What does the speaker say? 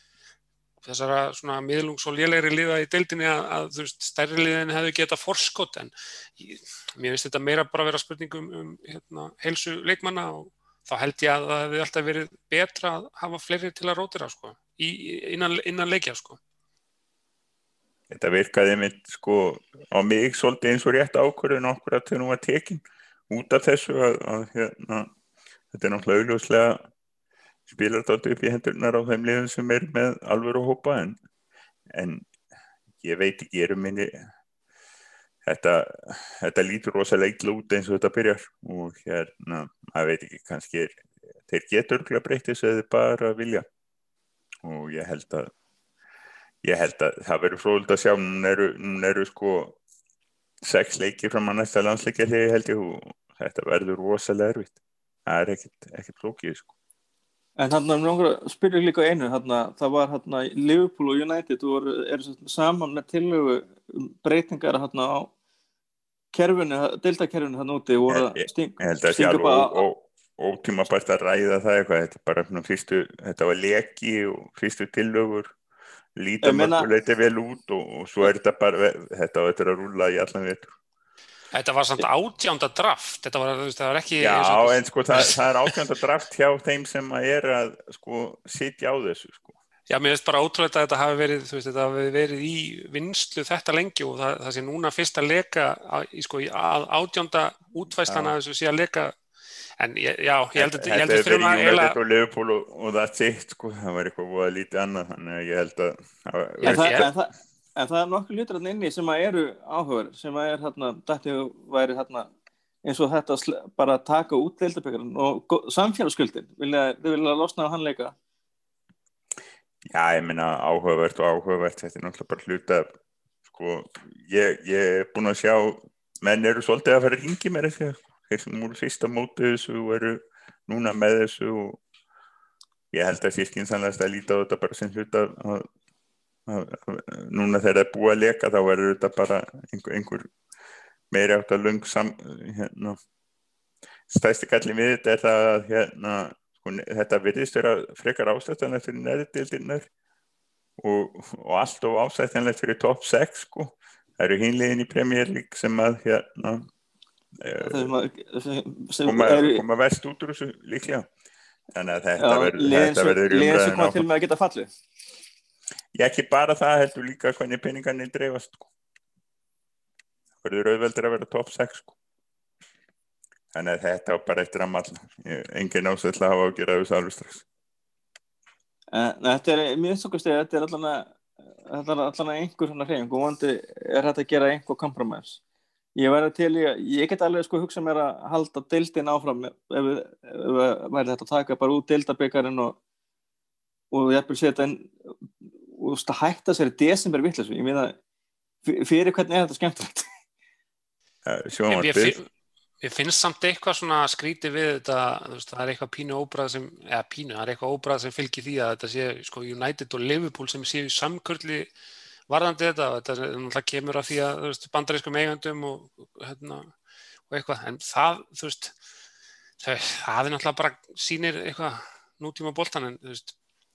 þessara svona miðlungs og lélegri liða í deildinni að, að þú veist, stærri liðin hefðu geta forskot en ég, mér finnst þetta meira bara að vera spurningum um hérna, heilsu leikmanna og þá held ég að það hefði alltaf verið betra að hafa fleiri til að rótira sko, í, innan, innan leikja sko. Þetta virkaði mitt sko á mig svolítið eins og rétt ákvörðun okkur að þau nú var tekin út af þessu að, að hérna, þetta er náttúrulega augljóslega spilar þetta upp í hendurnar á þeim liðum sem er með að hópa en, en ég veit ekki, ég er um minni þetta, þetta lítur rosalega illa út eins og þetta byrjar og hérna, maður veit ekki kannski er, þeir getur örgulega breytið sem þeir bara vilja. Og ég held að ég held að það verður fróðult að sjá núna eru, núna eru sko sex leikir fram að næsta landsleikja held ég og þetta verður rosalega erfitt. Það er ekkert flókið sko En hann er langar að spyrja líka einu, hana, það var hérna Liverpool og United voru, eru saman með tillögu um breytingar hérna á kerfinu, deltakerfinu hérna úti voru að sting, Ég held að alveg ótíma bara að ræða það eitthvað, þetta er bara svona fyrstu, þetta var leki og fyrstu tillögur, lítið mörguleiti vel út og, og svo er þetta bara, þetta var þetta að rúla í allan veitur. Þetta var samt átjánda draft, þetta var, þetta var ekki... Já, en sko það, það er átjánda draft hjá þeim sem er að sko sitja á þessu sko. Já, mér finnst bara ótrúlega að þetta hafi verið, þú veist, þetta hafi verið í vinslu þetta lengi og það, það sé núna fyrst að leka að, í, sko, í að átjónda útvæslan að þessu sé að leka. En ég, já, ég held að Þetta þetta er þurfum að verið eiginlega United og Liverpool og, og það sitt sko, það var eitthvað voða lítið annað þannig að ég held að En, það, er nokkur hlutur þarna inni sem að eru áhugaður, sem að er hérna, þetta væri hérna eins og þetta bara að taka út deildabökkarinn og samfélagsskuldin, þið vilja losna á hann leika. Já, ég meina áhugavert og áhugavert, þetta er náttúrulega bara hluta, sko, ég, ég er búin að sjá, menn eru svolítið að fara að ringi mér ekki, þeir sem voru fyrst að móti þessu og eru núna með þessu og ég held að sé skynsanlegast að líta á þetta bara sem hluta að núna þegar það er búið að leka þá verður þetta bara einhver, einhver meiri átt að lung sam, hérna, stæsti kallin við þetta er það að hérna, sko, þetta virðist vera frekar ástættanlegt fyrir neðdildinnar og, og allt og ástættanlegt fyrir top 6 sko. það eru hinlegin í League sem að hérna eh, koma, koma verst út úr þessu líklega. Þannig að þetta verður umræðin áfram með að geta fallið. Ég ekki bara það heldur líka hvernig peningarnir dreifast sko. það verður auðveldur að vera top 6 sko. þannig að þetta var bara eftir að malla engin ásett að hafa að gera þessu alveg strax En þetta er, okkur stið, þetta er allan að, er að einhver svona hreyfing og vandi er þetta að gera einhver kompromæs. Ég væri til í að, ég get alveg sko hugsa mér að halda deildin áfram ef, ef, ef væri þetta að taka bara út deildabyggarinn og, og jafnvel setja inn og þú veist, að hætta sér í desember vittlesu. Ég meina, fyrir hvernig er þetta skemmtilegt? Ég, sjónvarpið ég finnst samt eitthvað svona skrítið við þetta, veist, það er eitthvað pínu óbræð sem, eða pínu, það er eitthvað óbræð sem fylgir því að þetta sé, sko, United og Liverpool sem séu í samkurli varðandi þetta þetta er náttúrulega kemur af því að, þú veist, bandarískum eigandum og, hérna, og eitthvað, en það, þú veist, það, það er náttúrulega bara sýnir eitthvað nútíma boltan, en, þú veist,